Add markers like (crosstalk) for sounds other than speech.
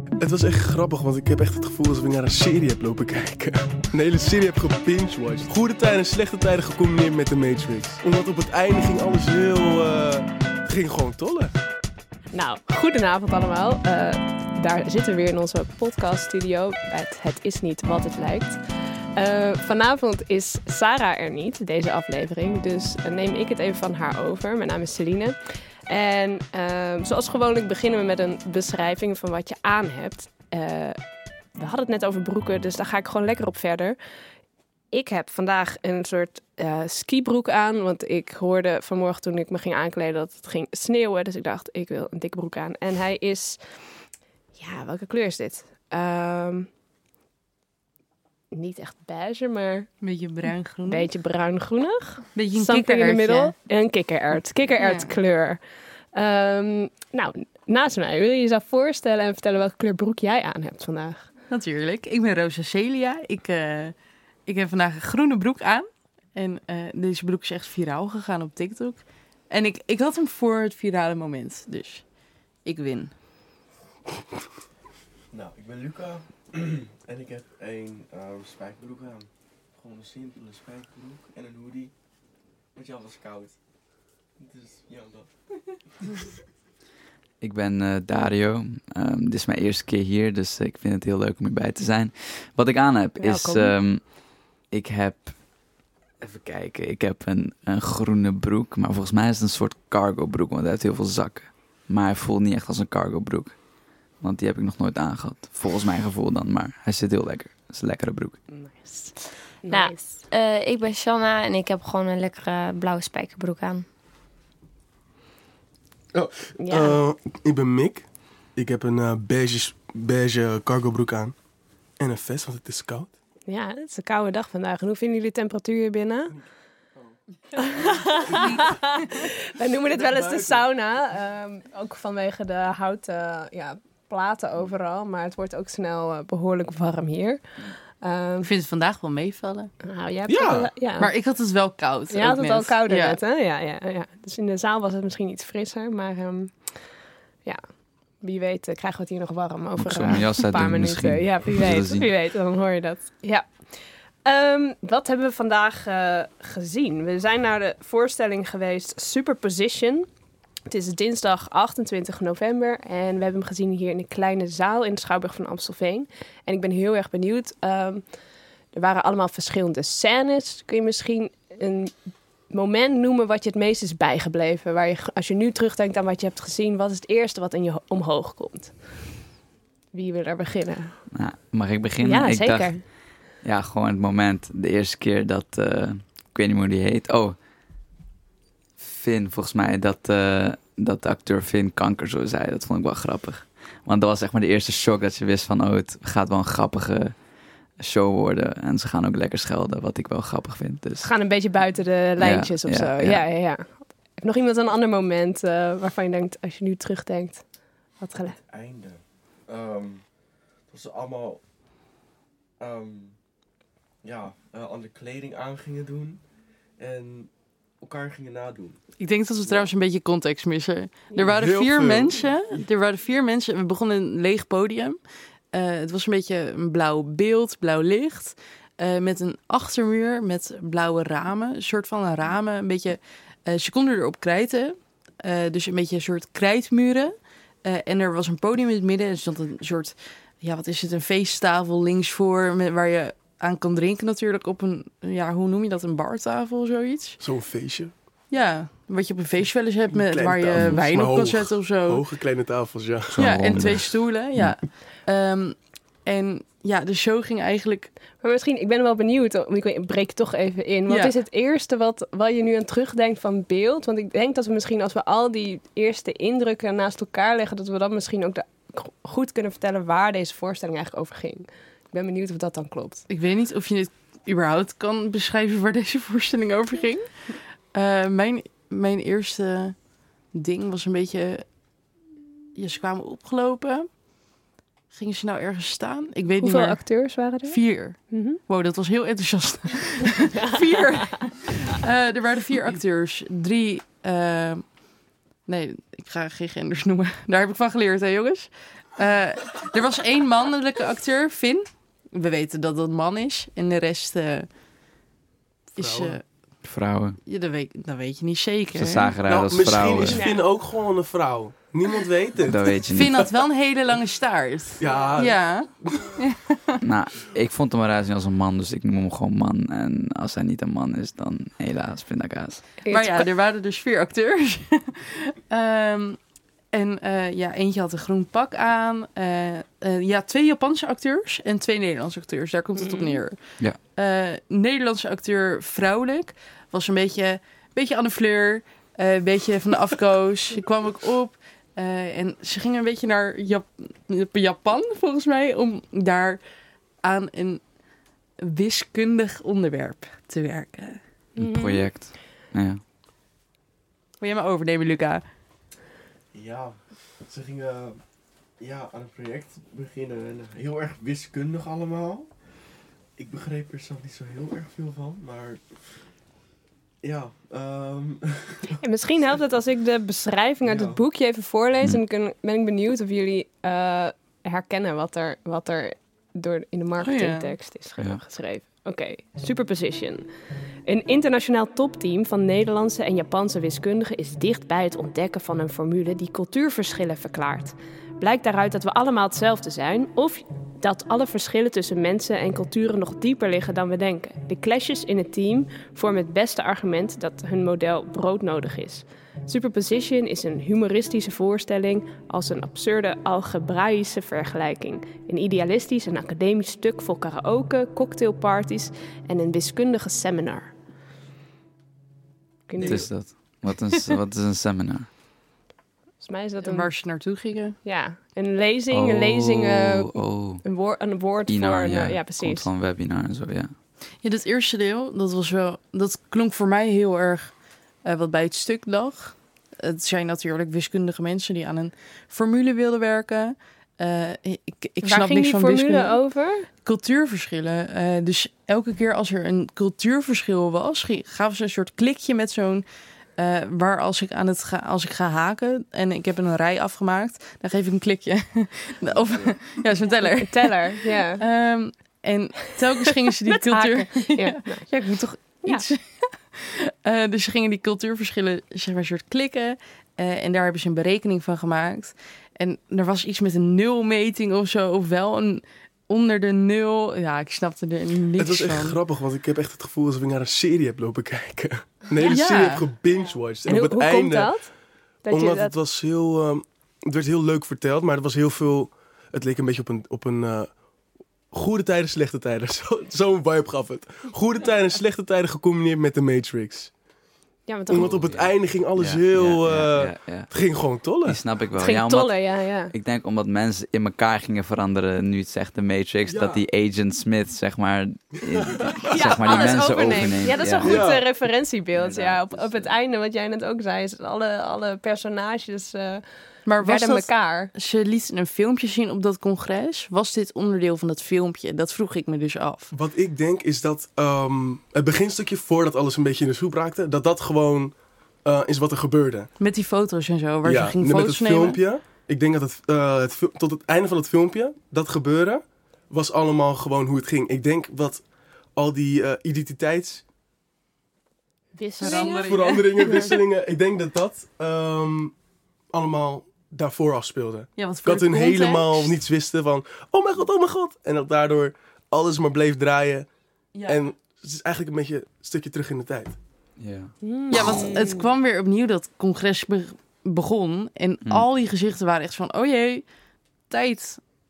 Het was echt grappig, want ik heb echt het gevoel alsof ik naar een serie heb lopen kijken. (laughs) Een hele serie heb gebingewatcht. Goede tijden en slechte tijden gecombineerd met de Matrix. Omdat op het einde ging alles heel... eh, het ging gewoon tollen. Nou, goedenavond allemaal. Eh, daar zitten we weer in onze podcaststudio. Het, het is niet wat het lijkt. Eh, vanavond is Sarah er niet, deze aflevering. Dus eh, neem ik het even van haar over. Mijn naam is Celine. En eh, zoals gewoonlijk beginnen we met een beschrijving van wat je aan hebt. Eh, we hadden het net over broeken, dus daar ga ik gewoon lekker op verder. Ik heb vandaag een soort eh, skibroek aan. Want ik hoorde vanmorgen toen ik me ging aankleden dat het ging sneeuwen. Dus ik dacht, ik wil een dikke broek aan. En hij is... Ja, welke kleur is dit? Ehm, niet echt beige, maar een Beetje bruin-groen. beetje bruin-groenig. Hm? Beetje een Something in the middle. kikkererwtje. Een kikkererwt. Kikkererwt Ja. kleur. Ehm, nou, naast mij wil je jezelf voorstellen en vertellen welke kleur broek jij aan hebt vandaag. Natuurlijk. Ik ben Rosa Celia. Ik, eh, ik heb vandaag een groene broek aan. En eh, deze broek is echt viraal gegaan op TikTok. En ik, ik had hem voor het virale moment. Dus ik win. Nou, ik ben Luca (clears throat) en ik heb een eh, spijkerbroek aan. Gewoon een simpele spijkerbroek en een hoodie. Want ja, het was koud. Dus ja, dat. Ik ben eh, Dario. Ehm, dit is mijn eerste keer hier, dus ik vind het heel leuk om erbij te zijn. Wat ik aan heb is... Welkom. ehm, ik heb... Even kijken. Ik heb een, een groene broek, maar volgens mij is het een soort cargo broek, want hij heeft heel veel zakken. Maar hij voelt niet echt als een cargo broek. Want die heb ik nog nooit aangehad. Volgens mijn gevoel dan, maar hij zit heel lekker. Het is een lekkere broek. Nice. Nou, Eh, ik ben Shanna en ik heb gewoon een lekkere blauwe spijkerbroek aan. Nou, Ja. Eh, ik ben Mick. Ik heb een eh, beige, beige cargo broek aan. En een vest, want het is koud. Ja, het is een koude dag vandaag. En hoe vinden jullie de temperatuur hier binnen? (laughs) Wij noemen dit wel eens de sauna. ehm, ook vanwege de houten ja, platen overal. Maar het wordt ook snel eh, behoorlijk warm hier. Ehm, Ik vind het vandaag wel meevallen. nou, jij hebt Ja, ook wel- ja. Maar ik had het wel koud. je had ook het net. al kouder Ja. net, hè? Ja, ja, ja. Dus in de zaal was het misschien iets frisser. Maar ehm, ja, wie weet eh, krijgen we het hier nog warm Moet ik over zo eh, mijn jas een paar uitdoen minuten. misschien. Ja, wie We zullen weet, zien. wie weet, dan hoor je dat. Ja. Ehm, wat hebben we vandaag eh, gezien? We zijn naar de voorstelling geweest Superposition. Het is dinsdag 28 november en we hebben hem gezien hier in de kleine zaal in de Schouwburg van Amstelveen. En ik ben heel erg benieuwd. Ehm, er waren allemaal verschillende scènes. Kun je misschien een moment noemen wat je het meest is bijgebleven? Waar je, als je nu terugdenkt aan wat je hebt gezien, wat is het eerste wat in je ho- omhoog komt? Wie wil er beginnen? Nou, mag ik beginnen? ja, ik zeker. dacht Ja, gewoon het moment. De eerste keer dat... eh, ik weet niet meer hoe die heet. Oh, Finn, volgens mij. Dat, eh, dat de acteur Finn kanker zo zei. Dat vond ik wel grappig. Want dat was echt maar de eerste shock dat je wist van... Oh, het gaat wel een grappige show worden. En ze gaan ook lekker schelden, wat ik wel grappig vind. Dus Ze gaan een beetje buiten de lijntjes Ja, of ja, zo. Ja, ja, ja. ja. Heb nog iemand een ander moment eh, waarvan je denkt, als je nu terugdenkt, wat gele- Het einde. Ehm dat ze allemaal ehm, ja, eh, andere kleding aan gingen doen en elkaar gingen nadoen. Ik denk dat we trouwens een beetje context missen. Er waren Heel vier veel. mensen. Er waren vier mensen. We begonnen in een leeg podium. Eh, het was een beetje een blauw beeld, blauw licht. eh, met een achtermuur met blauwe ramen. Een soort van ramen. Een beetje. eh, ze konden erop krijten. Eh, dus een beetje een soort krijtmuren. Eh, en er was een podium in het midden. Er stond een soort. Ja, wat is het? Een feesttafel links voor. met- Waar je aan kan drinken natuurlijk. Op een. Ja, hoe noem je dat? Een bartafel of zoiets. Zo'n feestje. Ja, wat je op een feestje wel eens hebt, Een met, kleine waar je tafel, wijn maar op kan hoog. Mm. zetten of zo. Hoge kleine tafels, ja. zo'n Ja, en ronde. twee stoelen, ja. Ehm, en ja, de show ging eigenlijk... Maar misschien, ik ben wel benieuwd, oh, ik weet- ik breek toch even in. Wat Ja. is het eerste wat, wat je nu aan terugdenkt van beeld? Want ik denk dat we misschien, als we al die eerste indrukken naast elkaar leggen, dat we dan misschien ook de- go- goed kunnen vertellen waar deze voorstelling eigenlijk over ging. Ik ben benieuwd of dat dan klopt. Ik weet niet of je dit überhaupt kan beschrijven waar deze voorstelling over ging. Eh, mijn, mijn eerste ding was een beetje... Ja, ze kwamen opgelopen. Gingen ze nou ergens staan? Ik weet Hoeveel niet meer. acteurs waren er? Vier. Mhm. Wow, dat was heel enthousiast. vier. Eh, er waren vier acteurs. Drie eh, Nee, ik ga geen genders noemen. Daar heb ik van geleerd, hè jongens. Eh, er was één mannelijke acteur, Finn. We weten dat dat man is. En de rest eh, is... eh, Vrouwen. Vrouwen. ja, dat, weet, dat weet je niet zeker. Ze hè? zagen eruit nou, als misschien vrouwen. is Finn ook gewoon een vrouw. Niemand weet het. Dat weet je niet. Finn had wel een hele lange staart. Ja, Ja, Nou, ik vond hem eruit zien als een man, dus ik noem hem gewoon man. En als hij niet een man is, dan helaas pindakaas. maar ja, er waren dus vier acteurs. (laughs) Ehm, en eh, ja, eentje had een groen pak aan. Eh, eh, ja, twee Japanse acteurs en twee Nederlandse acteurs. Daar komt het op neer. Ja. Eh, Nederlandse acteur vrouwelijk. Was een beetje, beetje aan de fleur. eh, een beetje van de afkoos. Ze kwam ook op. Eh, en ze ging een beetje naar Jap- Japan, volgens mij, om daar aan een wiskundig onderwerp te werken. Een project. Ja. Wil jij me overnemen, Luca? Ja, ze gingen ja, aan een project beginnen. En heel erg wiskundig allemaal. Ik begreep er zelf niet zo heel erg veel van, maar... Ja, ehm, (laughs) En misschien helpt het als ik de beschrijving uit Ja. het boekje even voorlees. Hm. En dan kun- ben ik benieuwd of jullie eh, herkennen wat er, wat er door, in de marketingtekst is ge- Ja. geschreven. Oké, superposition. Een internationaal topteam van Nederlandse en Japanse wiskundigen is dicht bij het ontdekken van een formule die cultuurverschillen verklaart. Blijkt daaruit dat we allemaal hetzelfde zijn of dat alle verschillen tussen mensen en culturen nog dieper liggen dan we denken. De clashes in het team vormen het beste argument dat hun model broodnodig is. Superposition is een humoristische voorstelling als een absurde algebraïsche vergelijking. Een idealistisch en academisch stuk voor karaoke, cocktailparties en een wiskundige seminar. Kun je- Wat is dat? Wat (laughs) is, wat is een seminar? Volgens mij is dat een, Waar ze naartoe gingen. ja, een lezing, een lezing, eh, Oh, oh. een, woord, een woord voor Inar, een, ja. ja Komt precies. van webinar en zo, ja. Ja, dat eerste deel, dat was wel... Dat klonk voor mij heel erg eh, wat bij het stuk lag. Het zijn natuurlijk wiskundige mensen die aan een formule wilden werken. Eh, ik ik Waar snap ging niks die van formule wiskunde. over? Cultuurverschillen. Eh, dus elke keer als er een cultuurverschil was, ge- gaven ze een soort klikje met zo'n... eh, waar als ik, aan het ga, als ik ga haken en ik heb een rij afgemaakt, dan geef ik een klikje. (laughs) of, ja, zo'n teller. Een teller, (laughs) ja. Ehm, en telkens gingen (laughs) ze die cultuur. ja. Ja, ik moet toch Ja. iets. (laughs) Eh, dus ze gingen die cultuurverschillen, zeg maar, een soort klikken. Eh, en daar hebben ze een berekening van gemaakt. En er was iets met een nulmeting of zo, of wel een onder de nul. Ja, ik snapte er niks Het was echt van. grappig, want ik heb echt het gevoel alsof ik naar een serie heb lopen kijken. (laughs) Een hele Ja. serie heb gebingewatcht. En, En hoe, Dus op het hoe einde, komt dat? Dat omdat je dat... het was heel, ehm, het werd heel leuk verteld, maar het was heel veel, het leek een beetje op een, op een eh, goede tijden, slechte tijden. (laughs) Zo- Zo'n vibe gaf het. Goede tijden en slechte tijden gecombineerd met de Matrix. Ja, maar toch, Omdat op het Ja. einde ging alles Ja, heel, ja, eh, ja, ja, ja. het ging gewoon tollen. Die snap ik wel. het ging ja, omdat- tollen, ja, ja. Ik denk omdat mensen in elkaar gingen veranderen, nu het zegt de Matrix, Ja. dat die agent Smith, (laughs) zeg maar, Ja, zeg maar die alles mensen overneemt. overneemt, Ja, dat is ja. een goed Ja. eh, referentiebeeld. Ja, Inderdaad, op, dus, op het eh, einde, wat jij net ook zei, is dat alle, alle personages eh Maar was werden dat, elkaar. ze lieten een filmpje zien op dat congres. Was dit onderdeel van dat filmpje? Dat vroeg ik me dus af. Wat ik denk is dat ehm, het beginstukje voordat alles een beetje in de soep raakte, dat dat gewoon eh, is wat er gebeurde. Met die foto's en zo, waar ja, ze ging met foto's het nemen. filmpje. Ik denk dat het, eh, het fil- tot het einde van het filmpje, dat gebeuren, was allemaal gewoon hoe het ging. Ik denk wat al die eh, (laughs) identiteitsveranderingen, Wisselingen. wisselingen, ik denk dat dat ehm, allemaal daarvoor afspeelde. Ja, want voor Dat de hun context- helemaal niets wisten van, oh mijn god, oh mijn god. En dat daardoor alles maar bleef draaien. Ja. En het is eigenlijk een beetje een stukje terug in de tijd. Ja. Ja, want het Oh. kwam weer opnieuw dat het congres be- begon. En Hmm. al die gezichten waren echt van, oh jee, tijd.